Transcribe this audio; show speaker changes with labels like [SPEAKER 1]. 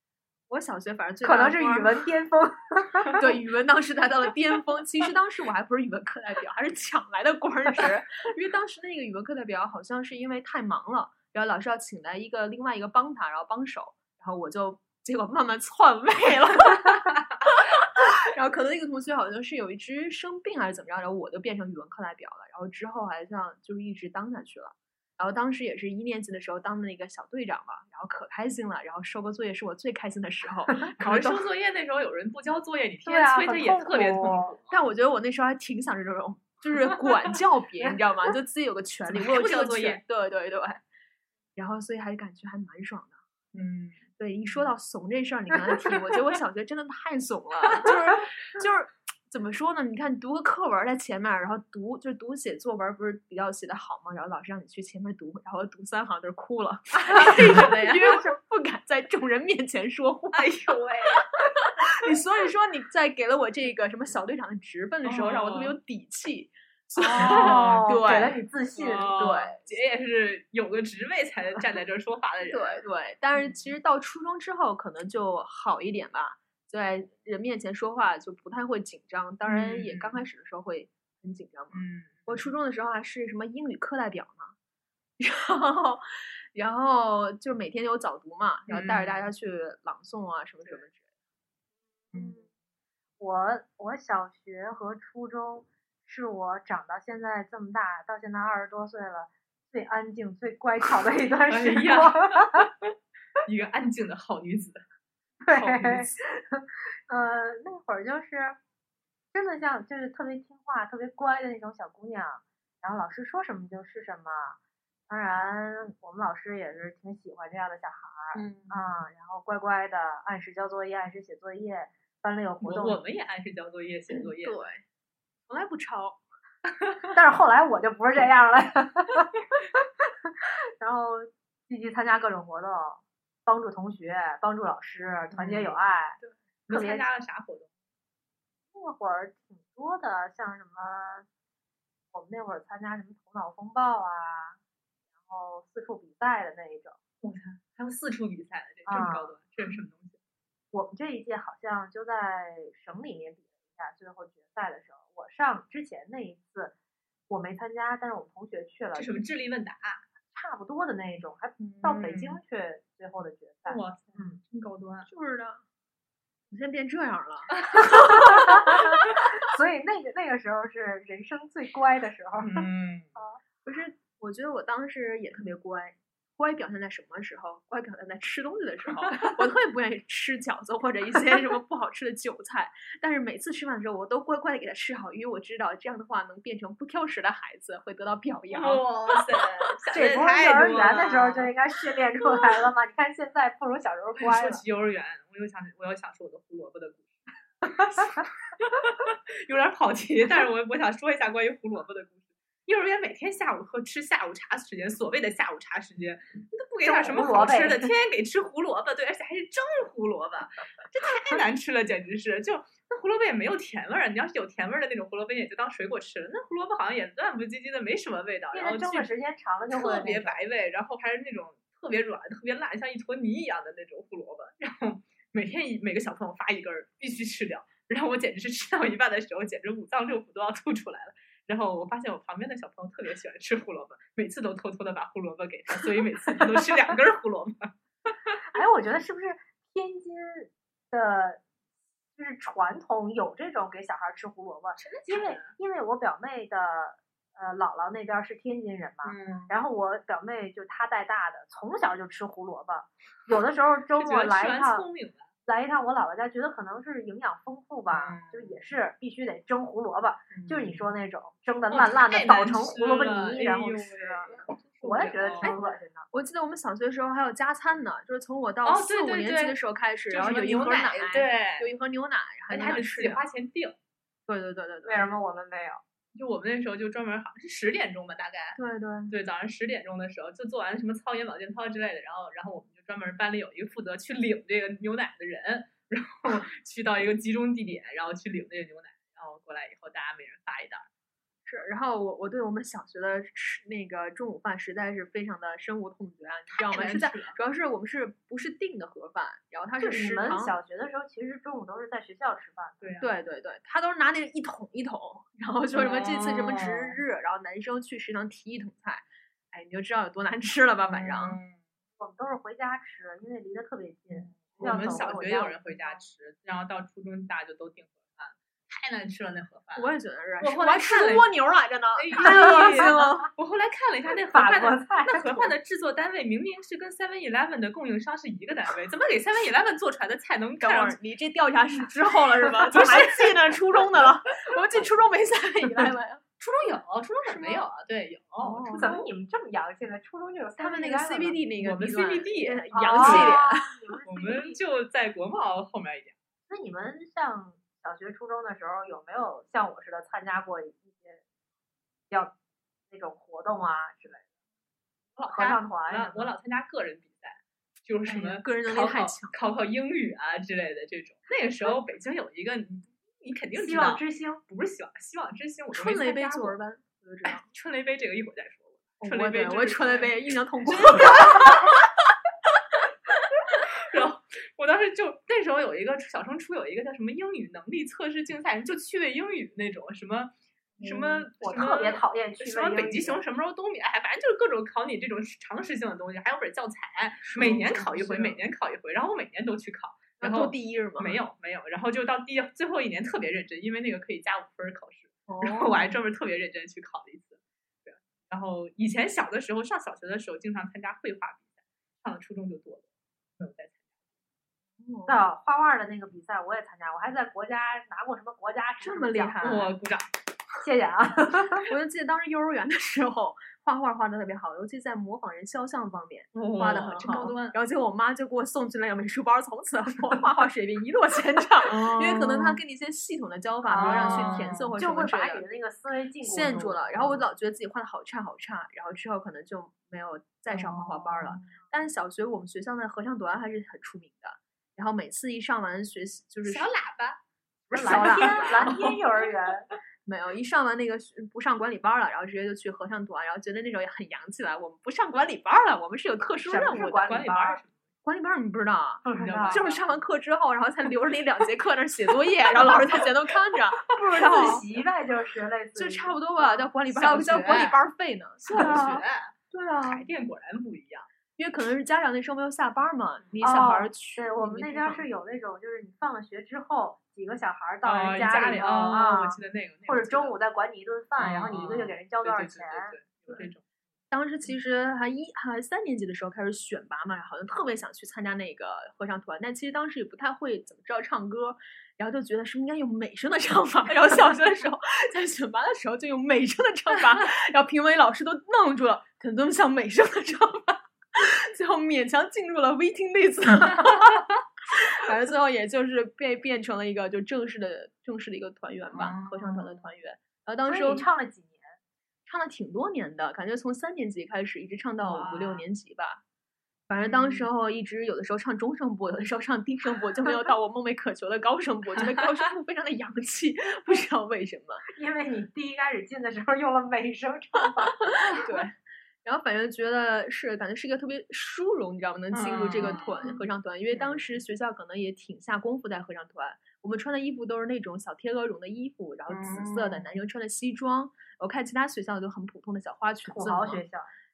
[SPEAKER 1] 我小学反正最
[SPEAKER 2] 可
[SPEAKER 1] 大
[SPEAKER 2] 能
[SPEAKER 1] 的
[SPEAKER 2] 是
[SPEAKER 1] 官
[SPEAKER 2] 语
[SPEAKER 1] 儿
[SPEAKER 2] 文巅 峰。
[SPEAKER 1] 对，语文当时达到了巅峰。其实当时我还不是语文课代表，还是抢来的官儿职。因为当时那个语文课代表好像是因为太忙了，然后老师要请来一个另外一个帮他，然后帮手，然后我就结果慢慢篡位了。 然后可能那个同学好像是有一只生病还是怎么着，然后我就变成语文课代表了。然后之后还像就是一直当下去了。然后当时也是一年级的时候当的那个小队长嘛，然后可开心了，然后收个作业是我最开心的时候， 然
[SPEAKER 3] 考
[SPEAKER 1] 后
[SPEAKER 3] 试
[SPEAKER 1] 都
[SPEAKER 3] 收作业那时候，有人不交作业，你天
[SPEAKER 2] 对
[SPEAKER 3] 天
[SPEAKER 2] 啊，
[SPEAKER 3] 催他
[SPEAKER 2] 很
[SPEAKER 3] 也
[SPEAKER 2] 痛
[SPEAKER 3] 特别痛苦。
[SPEAKER 2] 苦。
[SPEAKER 1] 但我觉得我那时候还挺想这种， 就是管教别人，你知道吗？就自己有个权利，
[SPEAKER 3] 怎么
[SPEAKER 1] 我
[SPEAKER 3] 还
[SPEAKER 1] 有
[SPEAKER 3] 不
[SPEAKER 1] 这
[SPEAKER 3] 交
[SPEAKER 1] 个
[SPEAKER 3] 作
[SPEAKER 1] 权
[SPEAKER 3] 业，
[SPEAKER 1] 对对对。然后，所以还感觉还蛮爽的。
[SPEAKER 3] 嗯，
[SPEAKER 1] 对，一说到怂这事儿，你刚才提，我觉得我小学真的太怂了，就是 就是怎么说呢？你看，读个课文儿在前面儿，然后读就是读写作文，不是比较写的好吗？然后老师让你去前面读，然后读三行就是哭 了，为什么 呀？因为我是不敢在众人面前说话。
[SPEAKER 3] 哎呦喂，
[SPEAKER 1] 你所以说你在给了我这个什么小队长的职分的时候，让我特别有底 气。所以
[SPEAKER 2] 哦，给了
[SPEAKER 1] 对
[SPEAKER 2] 你自 信。
[SPEAKER 3] 哦，姐也是有个职位才能站在这儿说话的人。
[SPEAKER 1] 对对，但是其实到初中之后可能就好一点吧，在人面前说话就不太会紧张，当然也刚开始的时候会很紧张嘛。
[SPEAKER 3] 嗯，
[SPEAKER 1] 我初中的时候还是什么英语课代表呢， 然后然后就是每天有早读嘛，然后带着大家去朗诵啊什么什么之类的。
[SPEAKER 2] 嗯，我我小学和初中是我长到现在这么大，到现在二十多岁了，最安静、最乖巧的一段时
[SPEAKER 3] 哎呀
[SPEAKER 2] 光。
[SPEAKER 3] 一个安静的好女子，
[SPEAKER 2] 对，
[SPEAKER 3] 好女子。
[SPEAKER 2] 呃，那会儿就是真的像就是特别听话、特别乖的那种小姑娘，然后老师说什么就是什么。当然，我们老师也是挺喜欢这样的小孩儿
[SPEAKER 1] 嗯
[SPEAKER 2] 啊、然后乖乖的，按时交作业，按时写作业，班里有活
[SPEAKER 3] 我
[SPEAKER 2] 动嗯
[SPEAKER 3] 我们也按时交作业、写作业
[SPEAKER 1] 对。，从来不抄。
[SPEAKER 2] 但是后来我就不是这样了， 然后积极参加各种活动，帮助同学，帮助老师，团结友
[SPEAKER 3] 嗯
[SPEAKER 2] 爱。
[SPEAKER 3] 你
[SPEAKER 2] 特别
[SPEAKER 3] 参加了啥活动？
[SPEAKER 2] 那会儿挺多的，像什么我们那会儿参加什么头脑风暴啊，然后四处比赛的那一种。
[SPEAKER 3] 还有四处比赛的，这这么
[SPEAKER 2] 啊
[SPEAKER 3] 高端，这是什么东西？
[SPEAKER 2] 我们这一届好像就在省里面比了一下，最后决赛的时候，我上之前那一次我没参加，但是我们同学去了
[SPEAKER 3] 这，什么智力问答？
[SPEAKER 2] 差不多的那一种，还到北京去最后的决赛。
[SPEAKER 3] 哇塞，
[SPEAKER 2] 嗯，
[SPEAKER 3] 真高端！啊
[SPEAKER 1] 就是的，你现在变这样了。
[SPEAKER 2] 所以那个那个时候是人生最乖的时候。
[SPEAKER 3] 嗯，
[SPEAKER 1] 不是，我觉得我当时也特别乖。乖表现在什么时候？乖表现在吃东西的时 候。我特别不愿意吃饺子或者一些什么不好吃的韭菜，但是每次吃饭的时候，我都乖乖的给它吃好，因为我知道这样的话能变成不挑食的孩子，会得到表扬。
[SPEAKER 3] 哇塞，想得
[SPEAKER 2] 这不是
[SPEAKER 3] 太
[SPEAKER 2] 幼儿
[SPEAKER 3] 多
[SPEAKER 2] 园的时候
[SPEAKER 3] 了
[SPEAKER 2] 就应该训练出来了吗？你看现在不如小时候
[SPEAKER 3] 我
[SPEAKER 2] 乖
[SPEAKER 3] 说
[SPEAKER 2] 了。
[SPEAKER 3] 起幼儿园，我又想起我又想说我的胡萝卜的故事， 有点跑题，但是我我想说一下关于胡萝卜的故事。幼儿园每天下午和吃下午茶时间，所谓的下午茶时间，你都不给
[SPEAKER 2] 就
[SPEAKER 3] 点什么
[SPEAKER 2] 胡萝
[SPEAKER 3] 好
[SPEAKER 2] 卜
[SPEAKER 3] 吃的，天天给吃胡萝卜，对，而且还是蒸胡萝卜，这太难吃了，简直是！就那胡萝卜也没有甜味儿，你要是有甜味儿的那种胡萝卜，也就当水果吃了。那胡萝卜好像也乱不唧唧的，没什么味道，
[SPEAKER 2] 因
[SPEAKER 3] 然
[SPEAKER 2] 为
[SPEAKER 3] 后
[SPEAKER 2] 蒸的
[SPEAKER 3] 去
[SPEAKER 2] 时间长了就会
[SPEAKER 3] 特
[SPEAKER 2] 那
[SPEAKER 3] 别
[SPEAKER 2] 种
[SPEAKER 3] 白味，然后还是那种特别软、特别烂，像一坨泥一样的那种胡萝卜，然后每天一每个小朋友发一根儿，必须吃掉。然后我简直是吃到一半的时候，简直五脏六腑都要吐出来了。然后我发现我旁边的小朋友特别喜欢吃胡萝卜，每次都偷偷的把胡萝卜给他，所以每次他都吃两根儿胡萝卜。
[SPEAKER 2] 哎，我觉得是不是天津的，就是传统有这种给小孩儿吃胡萝卜？因为因为我表妹的呃姥姥那边儿是天津人嘛，
[SPEAKER 3] 嗯，
[SPEAKER 2] 然后我表妹就她带大的，从小就吃胡萝卜，有的时候周
[SPEAKER 3] 就觉
[SPEAKER 2] 末
[SPEAKER 3] 得
[SPEAKER 2] 来
[SPEAKER 3] 吃
[SPEAKER 2] 一
[SPEAKER 3] 完
[SPEAKER 2] 趟
[SPEAKER 3] 聪明了，
[SPEAKER 2] 来一趟我姥姥家，觉得可能是营养丰富吧，
[SPEAKER 3] 嗯
[SPEAKER 2] 就也是必须得蒸胡萝卜，就是你说那种蒸的
[SPEAKER 3] 哦
[SPEAKER 2] 烂烂
[SPEAKER 3] 太
[SPEAKER 2] 的，捣
[SPEAKER 3] 难
[SPEAKER 2] 成
[SPEAKER 3] 吃
[SPEAKER 2] 胡萝卜
[SPEAKER 3] 了
[SPEAKER 2] 泥
[SPEAKER 3] 哎
[SPEAKER 2] 然后
[SPEAKER 3] 呦
[SPEAKER 2] 吃，啊
[SPEAKER 3] 喂受
[SPEAKER 2] 我也
[SPEAKER 3] 不
[SPEAKER 2] 觉得
[SPEAKER 3] 了哦
[SPEAKER 2] 挺恶心的。
[SPEAKER 1] 我记得我们小学的时候还有加餐呢，就是从我到
[SPEAKER 3] 哦
[SPEAKER 1] 四
[SPEAKER 3] 对
[SPEAKER 1] 五
[SPEAKER 3] 对
[SPEAKER 1] 年级
[SPEAKER 3] 对
[SPEAKER 1] 的时候开始，
[SPEAKER 3] 就
[SPEAKER 1] 然
[SPEAKER 3] 什
[SPEAKER 1] 后
[SPEAKER 3] 么
[SPEAKER 1] 有一
[SPEAKER 3] 牛
[SPEAKER 1] 盒
[SPEAKER 3] 奶，
[SPEAKER 1] 有
[SPEAKER 3] 对，
[SPEAKER 1] 一盒牛奶，还
[SPEAKER 3] 而且
[SPEAKER 1] 能
[SPEAKER 3] 还
[SPEAKER 1] 拿
[SPEAKER 3] 得
[SPEAKER 1] 吃
[SPEAKER 3] 自己
[SPEAKER 1] 掉。
[SPEAKER 3] 花钱订。
[SPEAKER 1] 对对对对对
[SPEAKER 2] 为什么我们没有？
[SPEAKER 3] 就我们那时候就专门好像是十点钟吧，大概
[SPEAKER 1] 对对，
[SPEAKER 3] 对早上十点钟的时候就做完什么操演保健操之类的，然后然后我们就专门班里有一个负责去领这个牛奶的人，然后去到一个集中地点，然后去领这个牛奶，然后过来以后大家每人发一袋儿。
[SPEAKER 1] 是。然后我我对我们小学的吃那个中午饭实在是非常的深恶痛绝啊，你知道
[SPEAKER 3] 太
[SPEAKER 1] 吗？
[SPEAKER 3] 难
[SPEAKER 1] 是在
[SPEAKER 3] 吃了
[SPEAKER 1] 主要是我们是不是订的盒饭，然后它
[SPEAKER 2] 就是嗯你
[SPEAKER 1] 食
[SPEAKER 2] 们
[SPEAKER 1] 堂。
[SPEAKER 2] 小学的时候，其实中午都是在学校吃饭的。
[SPEAKER 3] 对呀、啊
[SPEAKER 1] 对对对，他都是拿那个一桶一桶，然后说什么这次什么值
[SPEAKER 3] 哦
[SPEAKER 1] 日，然后男生去食堂提一桶菜，哎，你就知道有多难吃了吧？晚上、
[SPEAKER 3] 嗯
[SPEAKER 2] 我们都是回家吃，因为离得特别近。
[SPEAKER 3] 我
[SPEAKER 2] 要
[SPEAKER 3] 们
[SPEAKER 2] 走
[SPEAKER 3] 小
[SPEAKER 2] 回
[SPEAKER 3] 学
[SPEAKER 2] 家
[SPEAKER 3] 有
[SPEAKER 2] 我
[SPEAKER 3] 人
[SPEAKER 2] 就
[SPEAKER 3] 回家
[SPEAKER 2] 说
[SPEAKER 3] 吃，然后到初中大就都订盒饭，太难吃了那盒饭。
[SPEAKER 1] 我也觉得是，
[SPEAKER 3] 我
[SPEAKER 1] 是
[SPEAKER 3] 后
[SPEAKER 1] 我
[SPEAKER 3] 来
[SPEAKER 1] 还吃
[SPEAKER 3] 看了
[SPEAKER 1] 蜗牛来着呢，
[SPEAKER 3] 哎
[SPEAKER 1] 太恶心
[SPEAKER 3] 呀
[SPEAKER 1] 了。
[SPEAKER 3] 我后来看了一下那盒
[SPEAKER 2] 法
[SPEAKER 3] 饭
[SPEAKER 2] 国
[SPEAKER 3] 的，
[SPEAKER 2] 菜
[SPEAKER 3] 那盒饭的制作单位明明是跟 Seven Eleven 的供应商是一个单位，怎么给 Seven Eleven 做出来的菜能
[SPEAKER 1] 等
[SPEAKER 3] 看
[SPEAKER 1] 会
[SPEAKER 3] 上
[SPEAKER 1] 儿
[SPEAKER 3] 去？
[SPEAKER 1] 你这调查是之后了是 吧？怎么还进了初中的了？我们进初中没 三以来了。
[SPEAKER 3] 初中有，初中怎
[SPEAKER 1] 是
[SPEAKER 3] 么
[SPEAKER 1] 吗哦
[SPEAKER 3] 没有啊？对，有。
[SPEAKER 2] 哦
[SPEAKER 3] 初中
[SPEAKER 2] 怎么你们这么洋气呢？初中就有
[SPEAKER 1] 他们那个
[SPEAKER 2] 7-Eleven 了
[SPEAKER 1] CBD 那个
[SPEAKER 3] 我们
[SPEAKER 1] 地段
[SPEAKER 3] CBD
[SPEAKER 1] 呃洋气一点，
[SPEAKER 2] 哦你 们是
[SPEAKER 3] 我们就在国贸后面一点。
[SPEAKER 2] 那你们上小学、初中的时候，有没有像我似的参加过一些比较那种活动啊之类的？
[SPEAKER 3] 我老
[SPEAKER 2] 合
[SPEAKER 3] 参
[SPEAKER 2] 唱团
[SPEAKER 3] 加
[SPEAKER 2] 什
[SPEAKER 3] 呃我我
[SPEAKER 2] 么的？
[SPEAKER 3] 老参加个人比赛，就是什
[SPEAKER 1] 哎呀
[SPEAKER 3] 么
[SPEAKER 1] 个人能力
[SPEAKER 3] 考
[SPEAKER 1] 太
[SPEAKER 3] 考
[SPEAKER 1] 强
[SPEAKER 3] 考考英语啊之类的这种。那个时候北京有一个，你你肯定知
[SPEAKER 2] 希望
[SPEAKER 3] 道，
[SPEAKER 2] 之星，
[SPEAKER 3] 不是希望希望之星，我都没
[SPEAKER 1] 春雷
[SPEAKER 3] 参
[SPEAKER 1] 杯
[SPEAKER 3] 加
[SPEAKER 1] 作
[SPEAKER 3] 过
[SPEAKER 1] 文班，我 就知道
[SPEAKER 3] 哎。，春雷杯这个一会儿再说吧。春
[SPEAKER 1] 我
[SPEAKER 3] 雷杯
[SPEAKER 1] 对
[SPEAKER 3] 真
[SPEAKER 1] 我
[SPEAKER 3] 是
[SPEAKER 1] 春雷杯印象 痛苦。
[SPEAKER 3] 然后我当时就那时候有一个小升初有一个叫什么英语能力测试竞赛，就趣味英语那种什么什么、
[SPEAKER 2] 嗯我
[SPEAKER 3] 什么
[SPEAKER 2] 特别讨厌去
[SPEAKER 3] 什么北极熊
[SPEAKER 2] 什
[SPEAKER 3] 什么时候冬眠，哎，反正就是各种考你这种常识性的东西，还有本教材，每
[SPEAKER 1] 吗
[SPEAKER 3] 年考一回，
[SPEAKER 1] 是
[SPEAKER 3] 每年考一回，然后我每年都去考，然
[SPEAKER 1] 都
[SPEAKER 3] 后
[SPEAKER 1] 第一是吗？
[SPEAKER 3] 没有没有，然后就到第最后一年特别认真，因为那个可以加五分儿考试，
[SPEAKER 1] 哦，
[SPEAKER 3] 然后我还专门特别认真去考了一次。对，然后以前小的时候上小学的时候经常参加绘画比赛，上了初中就多了，没有再参加。
[SPEAKER 1] 哦
[SPEAKER 2] 的画画的那个比赛，我也参加，我还在国家拿过什么国家什
[SPEAKER 1] 这
[SPEAKER 2] 么
[SPEAKER 1] 么厉
[SPEAKER 2] 奖
[SPEAKER 1] 害
[SPEAKER 2] 呢
[SPEAKER 3] 我鼓掌。
[SPEAKER 2] 谢谢啊！
[SPEAKER 1] 我就记得当时幼儿园的时候，画画画的特别好，尤其在模仿人肖像方面画的很
[SPEAKER 3] 哇
[SPEAKER 1] 好。
[SPEAKER 3] 真高端。
[SPEAKER 1] 然后结果我妈就给我送去了个美术班，从 此我画画水平一落千丈。 嗯因为可能
[SPEAKER 3] 哦
[SPEAKER 1] 他给你一些系统的教法，比如让你去填色或者
[SPEAKER 2] 就
[SPEAKER 1] 什
[SPEAKER 2] 会
[SPEAKER 1] 么之
[SPEAKER 2] 把
[SPEAKER 1] 类
[SPEAKER 2] 你
[SPEAKER 1] 的
[SPEAKER 2] 的，那个思维禁锢
[SPEAKER 1] 限住了。然后我
[SPEAKER 2] 嗯
[SPEAKER 1] 老觉得自己画的好差好差，然后之后可能就没有再上画画班了。但是小学我们学校的合唱团还是很出名的，然后每次一上完学习就是
[SPEAKER 3] 小喇叭，
[SPEAKER 1] 不是小
[SPEAKER 2] 蓝
[SPEAKER 1] 喇
[SPEAKER 2] 天
[SPEAKER 1] 叭，
[SPEAKER 2] 蓝天幼儿园，
[SPEAKER 1] 没有，一上完那个学不上管理班儿了，然后直接就去合唱团，然后觉得那种也很洋气了。我们不上管理班儿了，我们是有特殊
[SPEAKER 2] 什么
[SPEAKER 1] 任
[SPEAKER 2] 是
[SPEAKER 1] 务的。
[SPEAKER 2] 管哦
[SPEAKER 3] 管
[SPEAKER 2] 理
[SPEAKER 3] 理
[SPEAKER 2] 班
[SPEAKER 3] 班
[SPEAKER 2] 儿
[SPEAKER 3] 儿什么
[SPEAKER 1] 管理班儿你不知道啊？
[SPEAKER 2] 不
[SPEAKER 3] 知
[SPEAKER 2] 知
[SPEAKER 3] 道
[SPEAKER 2] 道
[SPEAKER 1] 就是上完课之后，然后才留着那两节课那儿写 作业，然后老师在前头看着，不知道，
[SPEAKER 2] 自习呗，就是类似
[SPEAKER 1] 就
[SPEAKER 2] 于
[SPEAKER 1] 差不多
[SPEAKER 2] 哦
[SPEAKER 1] 吧，叫管理班儿，
[SPEAKER 3] 小
[SPEAKER 1] 有个叫
[SPEAKER 3] 学
[SPEAKER 1] 管理班儿费呢。
[SPEAKER 3] 的。小
[SPEAKER 2] 啊
[SPEAKER 3] 学，
[SPEAKER 1] 对啊
[SPEAKER 3] 海，淀果然不一样。
[SPEAKER 1] 因为可能是家长那时候没有下班儿嘛，你小孩
[SPEAKER 2] 哦
[SPEAKER 1] 儿去，
[SPEAKER 2] 对我
[SPEAKER 1] 你
[SPEAKER 2] 们那
[SPEAKER 1] 没地
[SPEAKER 2] 边儿
[SPEAKER 1] 方
[SPEAKER 2] 是有那种，就是你放了学之后，几个小孩儿到
[SPEAKER 3] 啊
[SPEAKER 2] 人
[SPEAKER 3] 一
[SPEAKER 2] 家
[SPEAKER 3] 里
[SPEAKER 2] 头
[SPEAKER 3] 啊，我
[SPEAKER 2] 啊，
[SPEAKER 3] 记得那个，那
[SPEAKER 2] 或
[SPEAKER 3] 个
[SPEAKER 2] 者
[SPEAKER 3] 记
[SPEAKER 2] 中
[SPEAKER 3] 得
[SPEAKER 2] 午再管你一顿饭，然后你一个月
[SPEAKER 3] 嗯
[SPEAKER 2] 给人交
[SPEAKER 3] 对
[SPEAKER 2] 多少
[SPEAKER 3] 对对
[SPEAKER 2] 钱？
[SPEAKER 3] 对对有这种。
[SPEAKER 1] 当时其实还一还三年级的时候开始选拔嘛，好像特别想去参加那个合唱团，但其实当时也不太会怎么知道唱歌，然后就觉得是不是应该用美声的唱法。 然后小学的时候在选拔的时候就用美声的唱法，然后评委老师都愣住了，可能都像美声的唱法， 最后勉强进入了 waiting list，反正最后也就是被变成了一个就正式的正式的一个团员吧，合唱团的团员。然后当
[SPEAKER 2] 所
[SPEAKER 1] 时
[SPEAKER 2] 以你唱了几年？
[SPEAKER 1] 唱了挺多年的，感觉从三年级开始一直唱到五六
[SPEAKER 3] 哇嗯
[SPEAKER 1] 年级吧。反正当时候一直有的时候唱中声部，有的时候唱低声部，就没有到我梦寐可求的高声部。我觉得高声部非常的洋气，不知道为什么。
[SPEAKER 2] 因为你第一开始进的时候用了美声唱法，
[SPEAKER 1] 对，然后反正觉得是感觉是一个特别殊荣，你知道吗？能进入这个团、
[SPEAKER 3] 嗯
[SPEAKER 1] 合唱团，因为当
[SPEAKER 3] 嗯
[SPEAKER 1] 时学校可能也挺下功夫在合唱团，我们穿的衣服都是那种小贴鹅绒的衣服，然后紫色的，
[SPEAKER 2] 嗯
[SPEAKER 1] 男生穿的西装。我看其他学校就很普通的小花裙
[SPEAKER 2] 土
[SPEAKER 1] 子
[SPEAKER 2] 豪
[SPEAKER 1] 嘛，
[SPEAKER 2] 学校，